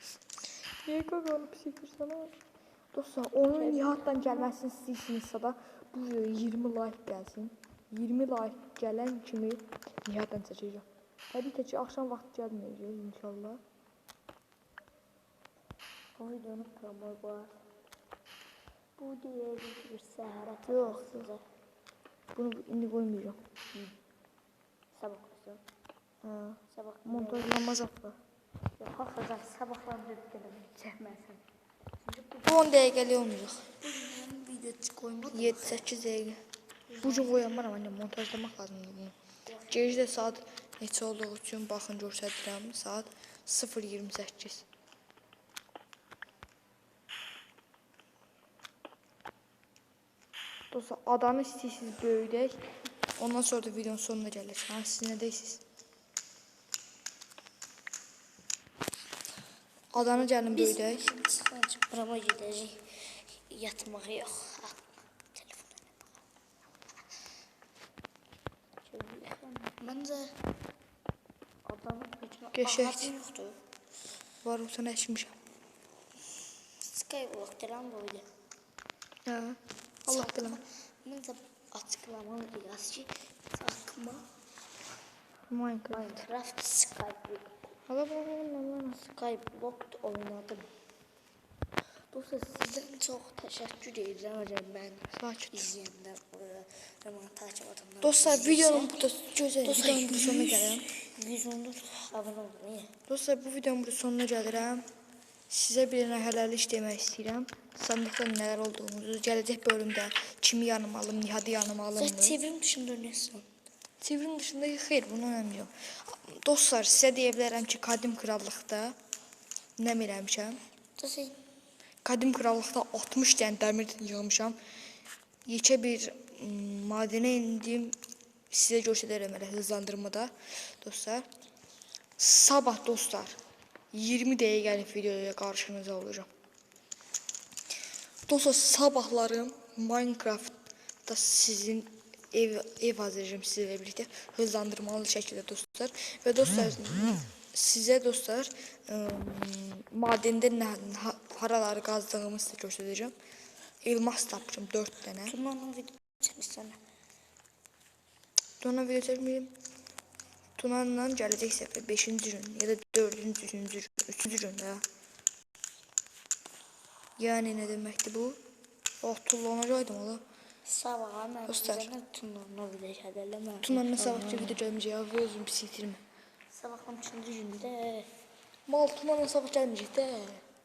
Niyə qaqanı pisikrsən ha? Dostlar, onun nihatdan gəlməsini istəyirsinizsə da bu videoya 20 like gəlsin. 20 like gələn kimi nihatdan çəkəcəm. Həqiqətən ki, axşam vaxt gəlməyəcək inşallah. Bu videonun promo var. Bu diye bir səhərət Yox. sizə. Bunu indi qoymayacağam. Sabah olsun. Hə. Sabah Montajlanmaz axı. Yox, axıra sabahlar dönüb gələm. Çəkməsən. Bu 10 dəqiqəlik olmayacaq. Video qoymadım. 7-8 dəqiqə. Bu gün qoyamaram, anne montajlamaq lazımdır bunu. Gecə də saat neçə olduğu üçün baxın göstərirəm. Saat 0:28. Dostlar, adanı istəyirsiniz böyüdək. Ondan sonra da videonun sonuna gəlir. Ha, siz nə deyirsiniz? Adanı gəlin böyüdək. promo gedəcək. Yatmağa yox. Ha. Məncə adamın gücünə Qəşəng. ağacı yoxdur. Var olsa əşmişəm. Skywalk gələn bu idi. Hə. Allah bilir. Məncə açıqlamalı yaz ki, Akma Minecraft. Minecraft Skyblock Hala bana bana bana. Skyblock oynadım. Dostlar sizdən çox təşəkkür edirəm mən Sakit. izləyəndən Dostlar videonun burada gözəl Dostlar videonun burada sonuna gəlirəm. 114 abunə olun. Niyə? Dostlar bu videonun burada sonuna gəlirəm. Sizə bir dənə hələlik demək istəyirəm. Sandıqda nələr olduğumuzu, gələcək bölümdə kimi yanımalım, Nihadı yanımalım. Sən çevrim dışında nəsən? Sivrin dışında xeyr, bunu önemli Dostlar, sizə deyə bilərəm ki, Kadim Krallıqda nə eləmişəm? Dostlar Kadim Krallıqda 60 dənə dəmir yığmışam. Yekə bir madənə indim. Sizə göstərərəm elə hızlandırmada. Dostlar, sabah dostlar 20 dəqiqəlik videoya qarşınızda olacağam. Dostlar, sabahlarım Minecraft'da sizin ev ev hazırlayacağım sizlə birlikdə hızlandırmalı şəkildə dostlar. Və dostlar sizə dostlar ım, madəndə nə ha- haraları qazdığımızı da göstərəcəm. Elmas tapmışam 4 dənə. Tuna'nın video çəkirsən. Tuna video çəkməyim. Tunanla gələcək səfər 5-ci gün ya da 4-cü, 3-cü, 3-cü gündə. Yəni nə deməkdir bu? Oh, tullanacaqdım ola. Mən Dostlar. bizə Tuna'nın video çəkirəm. Tunanla sabahçı video gəlməyəcək, və özüm pis itirmə. Sabahın 3-cü gündə Mal Tunanla sabah